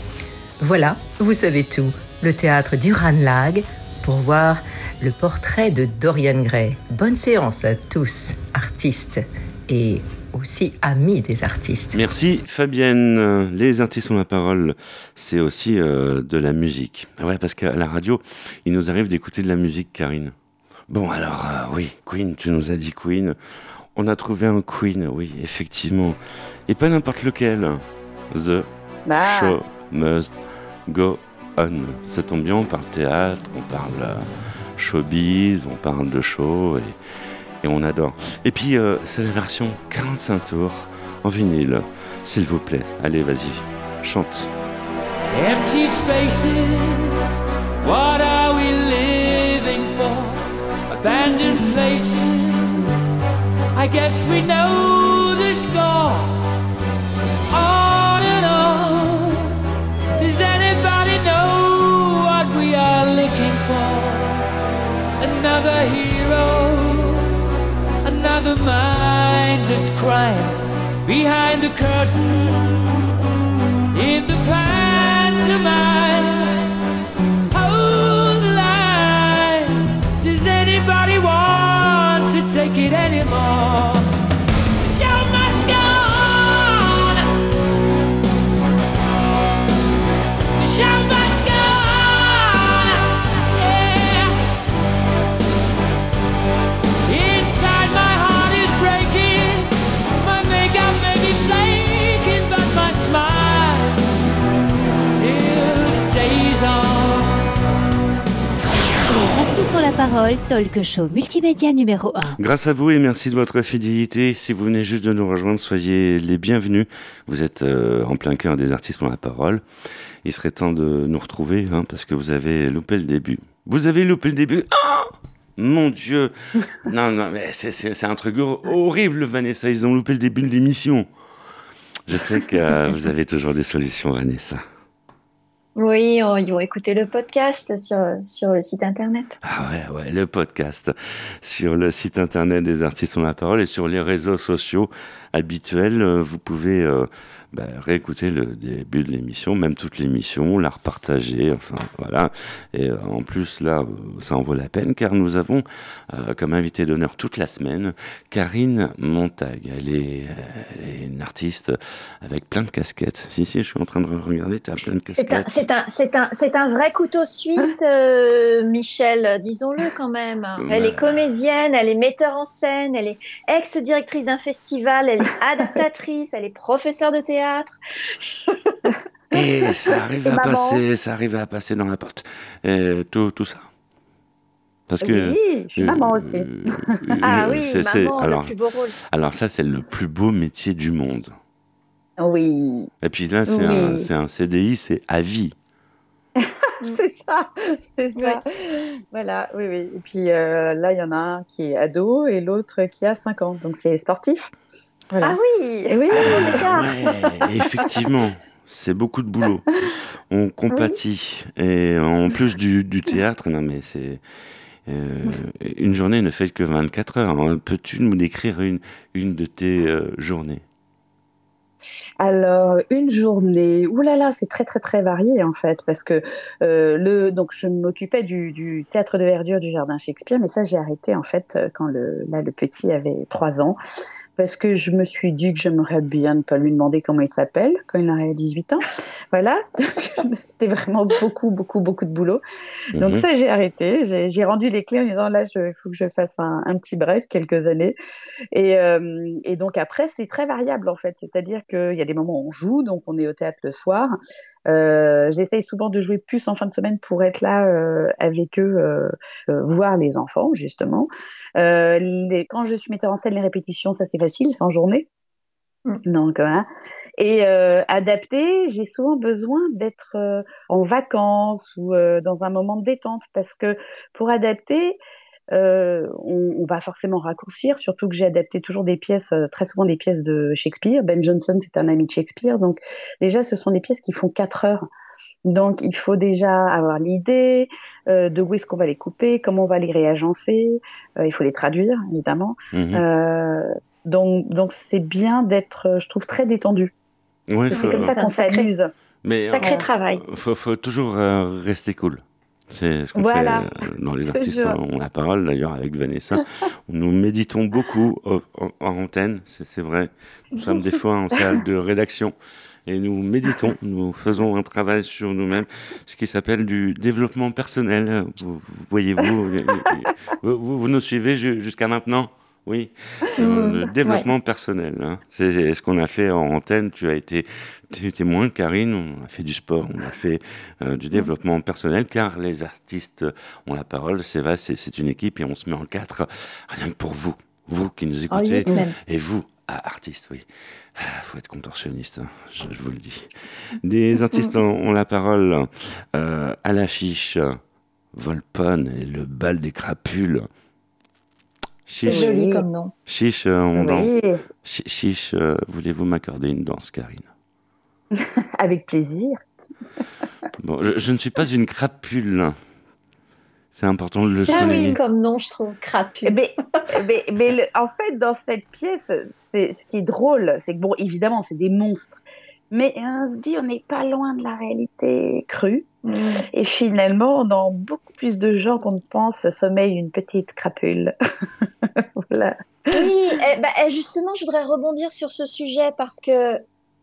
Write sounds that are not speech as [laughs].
Voilà, vous savez tout. Le théâtre du Ranelagh pour voir le portrait de Dorian Gray. Bonne séance à tous, artistes et aussi amis des artistes. Merci Fabienne. Les artistes ont la parole, c'est aussi euh, de la musique. Ouais, parce qu'à la radio, il nous arrive d'écouter de la musique, Karine. Bon, alors, euh, oui, Queen, tu nous as dit Queen. On a trouvé un Queen, oui, effectivement. Et pas n'importe lequel. The Bah, Show Must Go On. Ça tombe bien, on parle théâtre, on parle euh, showbiz, on parle de show et, on adore. Et puis, euh, c'est la version 45 tours en vinyle S'il vous plaît, allez, vas-y, chante. Empty spaces, what are we living for? Abandoned places, I guess we know the score. On we are looking for? Another hero, another mindless crime behind the curtain in the pantomime. Hold the line. Does anybody want to take it anymore? Parole, talk show multimédia numéro 1. Grâce à vous et merci de votre fidélité. Si vous venez juste de nous rejoindre, soyez les bienvenus. Vous êtes euh, en plein cœur des artistes ont la parole. Il serait temps de nous retrouver hein, parce que vous avez loupé le début. Vous avez loupé le début Ah Mon Dieu [laughs] Non, non, mais c'est- c'est c'est un truc hor- horrible, Vanessa. Ils ont loupé le début de l'émission. Je sais que euh, vous avez toujours des solutions, Vanessa. Oui, ils vont écouter le podcast sur, sur le site internet. Ah ouais, ouais, le podcast sur le site internet des artistes ont la parole et sur les réseaux sociaux habituels. euh, Vous pouvez euh, bah, réécouter le début de l'émission, même toute l'émission, la repartager, enfin voilà. Et euh, en plus, là, ça en vaut la peine car nous avons euh, comme invité d'honneur toute la semaine Karine Montag. Elle est, elle est une artiste avec plein de casquettes. Si, si, je suis en train de regarder, tu as plein de un, casquettes. c'est un, un, c'est un vrai couteau suisse, euh, Michel, disons-le quand même. Elle est comédienne, elle est metteur en scène, elle est ex-directrice d'un festival, elle est adaptatrice, elle est professeure de théâtre. [laughs] Et ça arrive Et à maman. passer, ça arrive à passer dans la porte. Et tout, tout ça. Parce que. Oui, je suis maman aussi. euh, [laughs] Ah euh, oui, maman, alors, le plus beau rôle. alors ça, c'est le plus beau métier du monde. Oui, Et puis là, c'est Oui. un, c'est un CDI, c'est à vie. [laughs] c'est ça, c'est ça. Voilà, oui, oui. Et puis euh, là, il y en a un qui est ado et l'autre qui a 5 ans. Donc c'est sportif. Voilà. Ah oui, oui. Ouais, effectivement, c'est beaucoup de boulot. [laughs] On compatit. Et en plus du, du théâtre, non mais c'est... euh, une journée ne fait que 24 heures. Alors, Peux-tu nous décrire une, une de tes euh, journées? Alors, une journée, oulala, là là, c'est très très très varié en fait, parce que euh, le, donc je m'occupais du, du théâtre de verdure du jardin Shakespeare, mais ça j'ai arrêté en fait quand le, là, le petit avait trois ans, parce que je me suis dit que j'aimerais bien ne pas lui demander comment il s'appelle quand il aurait 18 ans. Voilà, [laughs] c'était vraiment beaucoup beaucoup beaucoup de boulot. Donc Mhm. ça j'ai arrêté, j'ai j'ai rendu les clés en disant là il faut que je fasse un, un petit break, quelques années. Et, euh, et donc après, c'est très variable en fait. C'est-à-dire qu'il y a des moments où on joue, donc on est au théâtre le soir. Euh, J'essaye souvent de jouer plus en fin de semaine pour être là euh, avec eux, euh, euh, voir les enfants justement. Euh, les, quand je suis metteur en scène, les répétitions, ça c'est facile, c'est en journée. Donc, hein. et euh, adapté, j'ai souvent besoin d'être euh, en vacances ou euh, dans un moment de détente parce que pour adapter, euh, on, on va forcément raccourcir, surtout que j'ai adapté toujours des pièces, euh, très souvent des pièces de Shakespeare. Ben Jonson, c'est un ami de Shakespeare, donc déjà, ce sont des pièces qui font quatre heures. Donc, il faut déjà avoir l'idée euh, de où est-ce qu'on va les couper, comment on va les réagencer. Euh, il faut les traduire, évidemment. Mhm. Euh, donc, donc c'est bien d'être, je trouve, très détendu. Ouais, c'est comme ça qu'on s'amuse. Mais Sacré euh, travail. Faut, faut toujours euh, rester cool. C'est ce qu'on Voilà. fait dans les [laughs] artistes ont la parole, d'ailleurs, avec Vanessa. Nous méditons beaucoup au- en, en antenne, c'est vrai. Nous sommes des fois en [laughs] salle de rédaction et nous méditons, nous faisons un travail sur nous-mêmes, ce qui s'appelle du développement personnel. Vous, vous voyez-vous, vous, vous- vous nous suivez ju- jusqu'à maintenant? Oui, Euh, le développement personnel. hein. C'est ce qu'on a fait en antenne. Tu as été, moins Karine. On a fait du sport, on a fait euh, du développement personnel, car les artistes ont la parole. C'est vrai, c'est une équipe et on se met en quatre, rien que pour vous, vous qui nous écoutez, huit même. et vous Ah, artiste, oui. Ah, faut être contorsionniste, hein, je, je vous le dis. Les [laughs] artistes ont, ont la parole euh, à l'affiche. Volpone et le bal des crapules. C'est Chiche, joli comme nom. chiche, euh, on Oui, Chiche, euh, voulez-vous m'accorder une danse, Karine? [laughs] Avec plaisir. [laughs] Bon, je, je ne suis pas une crapule. C'est important de le Joli souligner. comme nom, je trouve. Crapu. Mais, [laughs] mais, mais le- en fait, dans cette pièce, c'est ce qui est drôle, c'est que bon, évidemment, c'est des monstres, mais on se dit, on n'est pas loin de la réalité crue. Mm. Et finalement, dans beaucoup plus de gens qu'on ne pense, sommeille une petite crapule. [laughs] voilà. Oui, eh ben, eh, justement, je voudrais rebondir sur ce sujet parce que